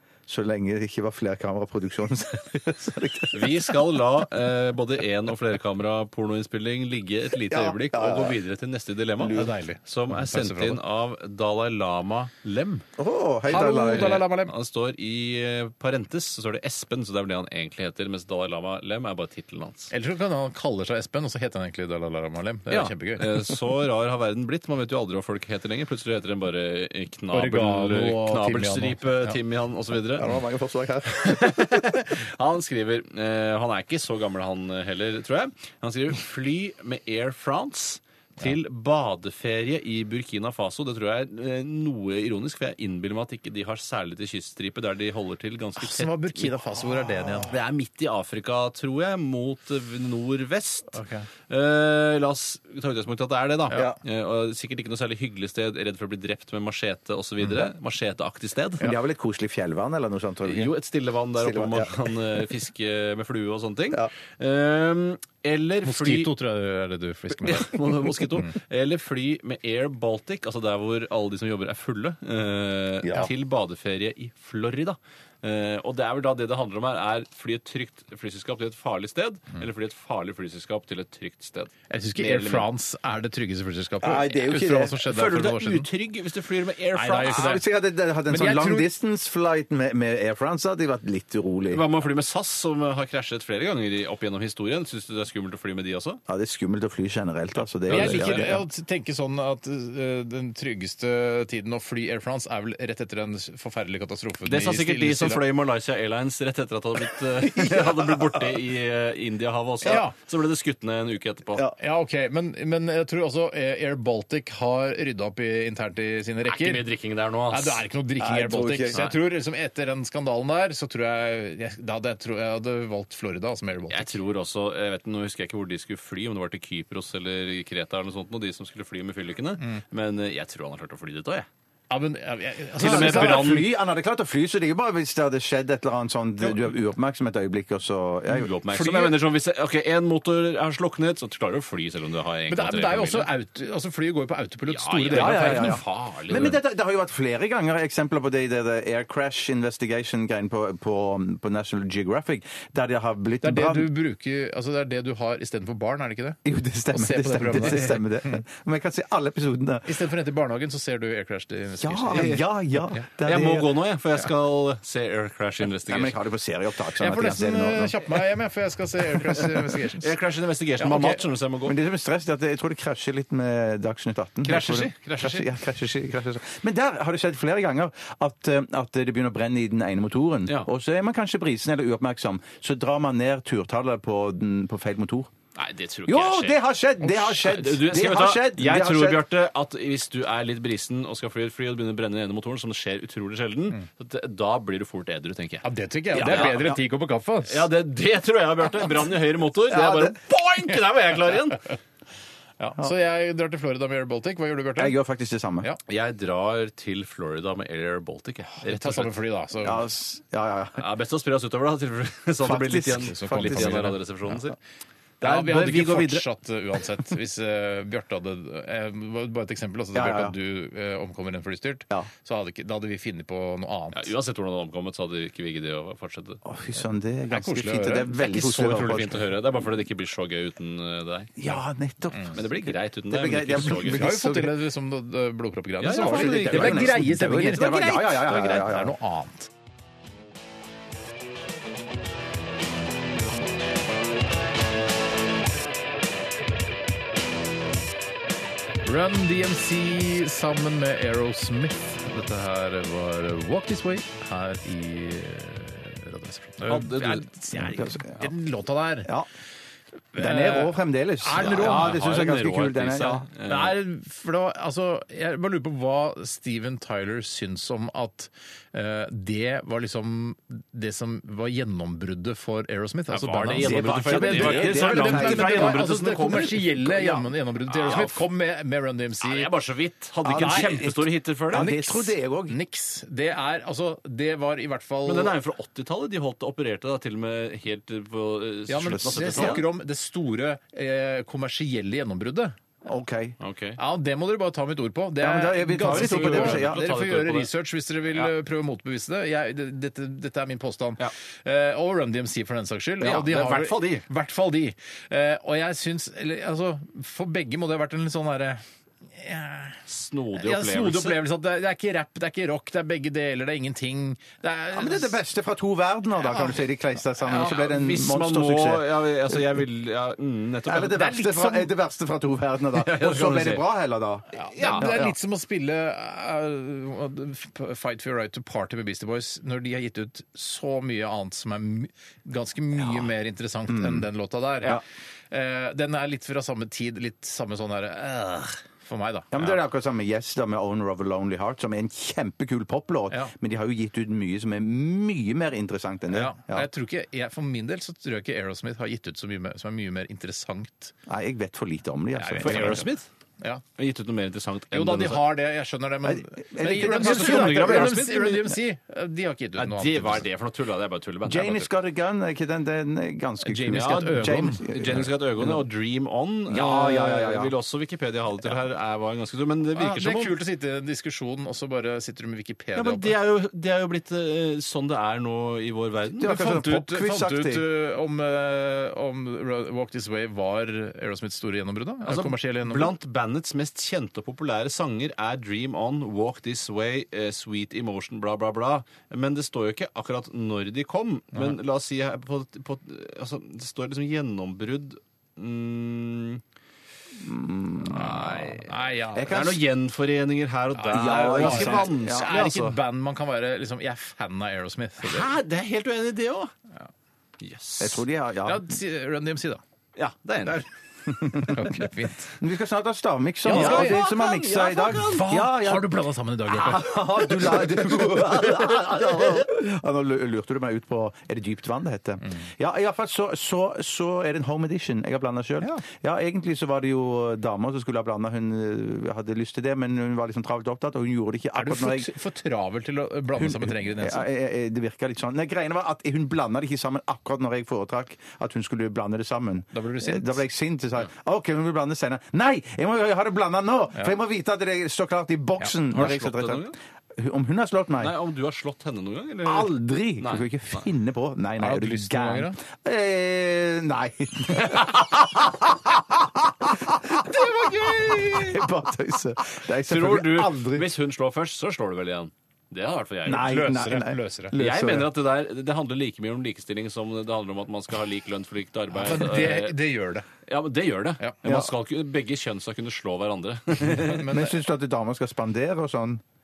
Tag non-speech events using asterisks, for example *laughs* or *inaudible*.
Så lenge det ikke var flerkameraproduksjon. *laughs* så er det greit. Vi skal la eh, både én- og flerkamera-pornoinnspilling ligge et lite Ja, øyeblikk ja, ja. og gå videre til neste dilemma, Det er deilig. som er Pause sendt fra inn det. av Dalai Lama Lem. Åh, hei, Hallo, Dalai. Dalai Lama Lem. Han står i eh, parentes, så står det Espen, så det er vel det han egentlig heter, mens Dalai Lama Lem er bare tittelen hans. Ellers så kan han kalle seg Espen, og så heter han egentlig Dalai Lama Lem. Det er Ja, jo kjempegøy. eh, Så rar har verden blitt. Man vet jo aldri hva folk heter lenger. Plutselig heter den bare eh, knabel, Oregano og knabelstripe, timian timian osv. Ja, det var mange forslag her. *laughs* Han skriver eh, Han er ikke så gammel han eh, heller, tror jeg. Han skriver 'fly med Air France'. Til badeferie i Burkina Faso. Det tror jeg er eh, noe ironisk, for jeg innbiller meg at ikke de har særlig til kyststripe der de holder til ganske tett. Som var Burkina Faso, hvor er det igjen? Det er midt i Afrika, tror jeg, mot eh, nordvest. Ok. Eh, la oss ta utgangspunkt i at det er det, da. Ja. Eh, og sikkert ikke noe særlig hyggelig sted, redd for å bli drept med machete osv. Mhm. videre Macheteaktig sted. Men de har vel et koselig fjellvann eller noe sånt? tror du ikke? Jo, et stille vann der Stille oppe hvor vann, ja. man kan eh, fiske med flue og sånne ting. Ja. Eh, eller fly *laughs* Moskito, tror jeg er det du fisker med. Moskito. Eller fly med Air Baltic, altså der hvor alle de som jobber, er fulle, eh, Ja. til badeferie i Florida. Eh, og det er vel da det det handler om her, er fly et trygt flyselskap til et farlig sted, eller fly et farlig flyselskap til et trygt sted. Mm. Jeg syns ikke Mer Air eller mindre. France er det tryggeste flyselskapet. Nei, det er jo Ut ikke fra det. hva som skjedde der Føler for du noen år deg siden. utrygg hvis du flyr med Air Nei, nei, jeg gjør France? ikke det. Hvis jeg hadde hadde en Men sånn jeg tror- long distance-flight med, med Air France, hadde jeg vært litt urolig. Hva med å fly med SAS, som har krasjet flere ganger i- opp gjennom historien? Syns du det er skummelt å fly med de også? Ja, det er skummelt å fly generelt, altså. Det, er- Men Jeg liker ja, ja. å tenke sånn at eh, den tryggeste tiden å fly Air France er vel rett etter den forferdelige katastrofen. Det sa i sikkert Stille- de som Stille- fløy Malaysia Airlines rett etter at det *laughs* hadde blitt, eh, hadde blitt borte i eh, Indiahavet også. Ja. Så ble det skutt ned en uke etterpå. Ja. Ja, ok, men, men jeg tror også eh, Air Baltic har rydda opp i, internt i sine Det er ikke rekker. mye drikking der nå, Nei, ass. det er ikke noe drikking Nei, i jeg Air tror Baltic. ikke- Så jeg tror liksom etter den skandalen der, så tror jeg jeg, da hadde jeg, tro, jeg hadde valgt Florida som Air Jeg Baltic. tror også, jeg vet, Nå husker jeg ikke hvor de skulle fly, om det var til Mm. Kypros eller Kreta, eller noe sånt, og de som skulle fly med fyllikene. Men eh, jeg tror han har klart å fly dit òg, jeg. Ja, men, jeg- jeg- altså, Til og med Så han hadde brann. fly- Han hadde klart å fly, så det er jo bare hvis det hadde skjedd et eller annet sånn Du du er uoppmerksom et øyeblikk, og så ja, jo. Uoppmerksom. Jeg mener sånn, hvis det- ok, én motor er sluknet, så klarer du å fly selv om du har Men det, er, men 1,3 det er jo på også bilen. auto, altså Flyet går jo på autopilot Ja, store ja, deler av ja, ja, ferden. ja, ja. Det er ikke noe farlig, Men, det. men dette, det har jo vært flere ganger eksempler på det i det, det Air Crash Investigation greien på, på, på National Geographic, der det har blitt Det er det brann. du bruker, altså det er det du har istedenfor barn, er det ikke det? *laughs* Jo, det Å stemmer. se på Det det stemmer, det, programmet. stemmer det. Men jeg kan se alle episodene. Istedenfor å hente i barnehagen, så ser du Air Crash Ja, Investigation. ja, ja. Det er Jeg må det- gå nå, jeg, for jeg skal se Air Crash Nei, men jeg Investigation. har det på serieopptak. Sånn Jeg får at jeg ser nesten det nå- eh, nå. kjappe meg hjem, jeg, for jeg skal se Air Crash *laughs* Investigations. Air Crash Investigation Ja, var ok. mat, skjønner du, så jeg må gå. Men det som er stress, det er at jeg tror det krasjer litt med Dagsnytt Krasjer 18. Jeg tror det- si, krasjer si. Ja, krasjer si, krasjer si. Men der har det skjedd flere ganger at, eh, at det begynner å brenne i den ene motoren. Ja. Og så er man kanskje brisen eller uoppmerksom. Så drar man ned turtallet på, den, på feil motor. Nei, det tror ikke Jo, jeg skjer. det har skjedd! Det har skjedd! Du, skal Det vi har ta- skjedd! Jeg Det har tror, skjedd. Bjarte, at hvis du er litt brisen og skal fly et fly og det begynner å brenne i ene motoren, som det skjer utrolig Mm. sjelden, d- da blir du fort edru, tenker Ja, jeg. det tenker jeg. Det er Ja, ja, bedre enn ti kopper kaffe. ass. Ja, det, det tror jeg, Bjarte. Brann i høyre motor. Det er Ja, bare det- boink! Der var jeg klar igjen. *laughs* Ja. Så jeg drar til Florida med Air Baltic. Hva gjør du, Bjarte? Jeg gjør faktisk det samme. Ja. Jeg drar til Florida med Air Baltic. jeg. Rett Ta og samme slett. fly, da. Så. Ja, s- ja, ja. ja. Ja, best å spre oss utover, da. til- *laughs* Sånn at det blir litt Faktisk. igjen, Så kommer litt igjen av familien. Radioresepsjonen sier. Ja, vi hadde Der- ikke går videre. fortsatt uh, uansett hvis eh, Bjarte hadde eh, Bare et eksempel. Altså, Ja, ja, ja. Bjarte, at du eh, omkommer i en flystyrt, Ja. så hadde ikke, da hadde vi funnet på noe annet. Ja, uansett hvordan det hadde omkommet, så hadde ikke vi giddet å fortsette. Å, fy søren, det er ganske koselig å høre. fint. og Det er veldig Ikke så koselig å høre utrolig på. fint å høre. Det er bare fordi det ikke blir så gøy uten eh, deg. Ja, nettopp. Men det blir greit uten Det blir deg. Men greit. ikke så Jeg gøy. blir- Vi har jo Så fått til det som eh, blodproppgreiene. Ja, så ja, var det- det, det var var nesten- greie det var- stemninger. det var- ja, ja, ja, ja, Det var greit. ja, ja. Det er noe annet. Run DMC sammen med Aerosmith. Dette her var Walk This Way her i eh, Radioresepsjonen. Hadde du- Den låta der Ja. Den er rå fremdeles. Er den rå? Ja, det syns jeg er Har en ganske kult. Den er, råhet i ja. seg. Det er, for det var, altså, jeg bare lurer på hva Steven Tyler syns om at eh, det var liksom det som var gjennombruddet for Aerosmith. Altså, var bandet det hans. gjennombruddet for Det var Aerosmith? ikke- Det var ikke så det- det- langt det- ifra det- det- gjennombruddet altså, som Det det kommer. kommersielle gjennom- gjennombruddet til Aerosmith kom med, med Run Nei, DMC. jeg er bare så vidt. Hadde ikke Nei, en kjempestor hit før Ja, det. det trodde jeg òg. Niks. Det er altså Det var i hvert fall Men den er jo fra 80-tallet. De holdt opererte da til og med helt på eh, ja, men slutten av Jeg snakker 70-tallet. om det store eh, kommersielle gjennombruddet. OK. Ok. Ja, Det må dere bare ta mitt ord på. Det Ja, er men da- jeg- vi tar ganske litt ord på det sikkert. for seg, ja. Dere Ta får litt ord på gjøre det. research hvis dere vil Ja. eh, prøve å motbevise det. Jeg, det- dette, dette er min påstand. Ja. Eh, og Run DMC, for den saks skyld. Ja, og de det er i har- hvert fall de. i hvert fall de. Eh, og jeg syns eller, altså, For begge må det ha vært en litt sånn derre Snodig ja, snodig opplevelse. opplevelse. At det, det er ikke rap, det er ikke rock, det er begge deler, det er ingenting. Det er, Ja, men det er det beste fra to verdener, da, kan du si. De kleista sammen, og så ble det en Hvis man må monstersuksess. ja, altså, jeg vil, ja, mm, nettopp, Eller det er litt sånn- verste, fra, som- eh, det verste fra to verdener, da. det Og kan så du ble si. det bra heller, da. Ja, det er ja. litt som å spille eh, Fight for your right to party med Beastie Boys når de har gitt ut så mye annet som er my- ganske mye mer interessant Mm. enn den låta der. Eh, den er litt fra samme tid, litt samme sånn derre For meg, da. Ja, men Det er det akkurat samme Yes da med Owner of a Lonely Heart, som er en kjempekul poplåt. Ja. Men de har jo gitt ut mye som er mye mer interessant enn det. Ja. Ja. Jeg tror ikke, jeg, for min del så tror jeg ikke Aerosmith har gitt ut så mye mer, som er mye mer interessant. Nei, jeg vet for lite om de, altså. Jeg For Aerosmith? Ja. Har gitt ut noe mer interessant enn Jo da, de denne saken. har det, jeg skjønner det, men Nei, jeg- Nei, jeg- jeg- Run jeg- DMC, jeg- jeg- jeg- Run jeg- DMC, Run DMC, eh, de har ikke gitt ut noe Nei, det annet. liksom. hva er det for noe tull? da? Det er bare tulleband. Det er bare Janie's tull. Got a Gun, er ikke den, den er ganske kul? Janie's Got Ja, Øgon. James- Jenny Skatt Øgone og Dream Ja, On ja, ja, ja, ja. eh, vil også Wikipedia ha det til her. Er, var ganske, men det Ja, virker det er som om kult å sitte i en diskusjon, og så bare sitter du med Wikipedia ja, men oppe. det er, jo, det er jo blitt eh, sånn det er nå i vår verden. Det Du er fant akkurat sånn ut, fant ut popquiz-aktig. uh, om, uh, om Ro- Walk This Way var Aerosmiths store gjennombrudd? da? Altså, Kommersielle gjennombrudd? blant bandets mest kjente og populære sanger er Dream On, Walk This Way, eh, Sweet Emotion, bla, bla, bla. Men det står jo ikke akkurat når de kom. Men la oss si her på, på, altså, Det står liksom gjennombrudd mm, Nei, ja. Jeg Det kan er noen gjenforeninger her og der. Ja, ja, og det er ja, ganske sant. vanskelig, Det er ikke altså. et band man kan være liksom, Jeg er fan av Aerosmith. Så det- Hæ? Det er helt uenig i det òg. Jøss. Jeg tror de har, Ja, ja. si- Run DMC, da. Ja, det er enig. Ok, fint. *laughs* Men Vi skal snart ha stavmikser. Ja, Ja, skal vi? det som har miksa i dag. Ah, Ja, Ah, ja. Har du blanda sammen i dag, Bjarte? Du la det Ja, nå lurte du meg ut på Er det dypt vann det heter? Ja, i hvert fall så, så, så er det en home edition jeg har blanda sjøl. Ja. egentlig så var det jo dama som skulle ha blanda. Hun øh, hadde lyst til det, men hun var liksom travelt opptatt, og hun gjorde det ikke Er du akkurat når jeg for, for travel til å blande sammen ja, trengrenser? jeg- jeg- det virka litt sånn. Nei, greiene var at Hun blanda det ikke sammen akkurat når jeg foretrakk at hun skulle blande det sammen. Da ble du sint? Eh, Da ble jeg sint. Så sa jeg OK, hun vil blande det senere. Nei! Jeg må jo ha det blanda nå! For jeg må vite at det står klart i boksen. Ja. Har du når jeg slått setter henne et- Om hun har slått meg? Nei, om du har slått henne noen gang? Eller? Aldri! Nei. Du kan ikke finne på Nei, nei, Har du er hatt du lyst noen gæren? ganger, Eh, *laughs* nei. Det var gøy! Jeg bare tøyser. Det er Tror du, selvfølgelig aldri Hvis hun slår først, så slår du vel igjen? Det har i hvert fall jeg gjort. Nei, Løsere, nei, nei. løsere. Jeg mener at det der det handler like mye om likestilling som det handler om at man skal ha lik lønn for likt arbeid. Eh, Men det, det gjør det. ja, men det gjør det. Ja. Men Man skal ikke, begge kjønn skal kunne slå *laughs* hverandre. Men syns du at damer skal spandere og sånn?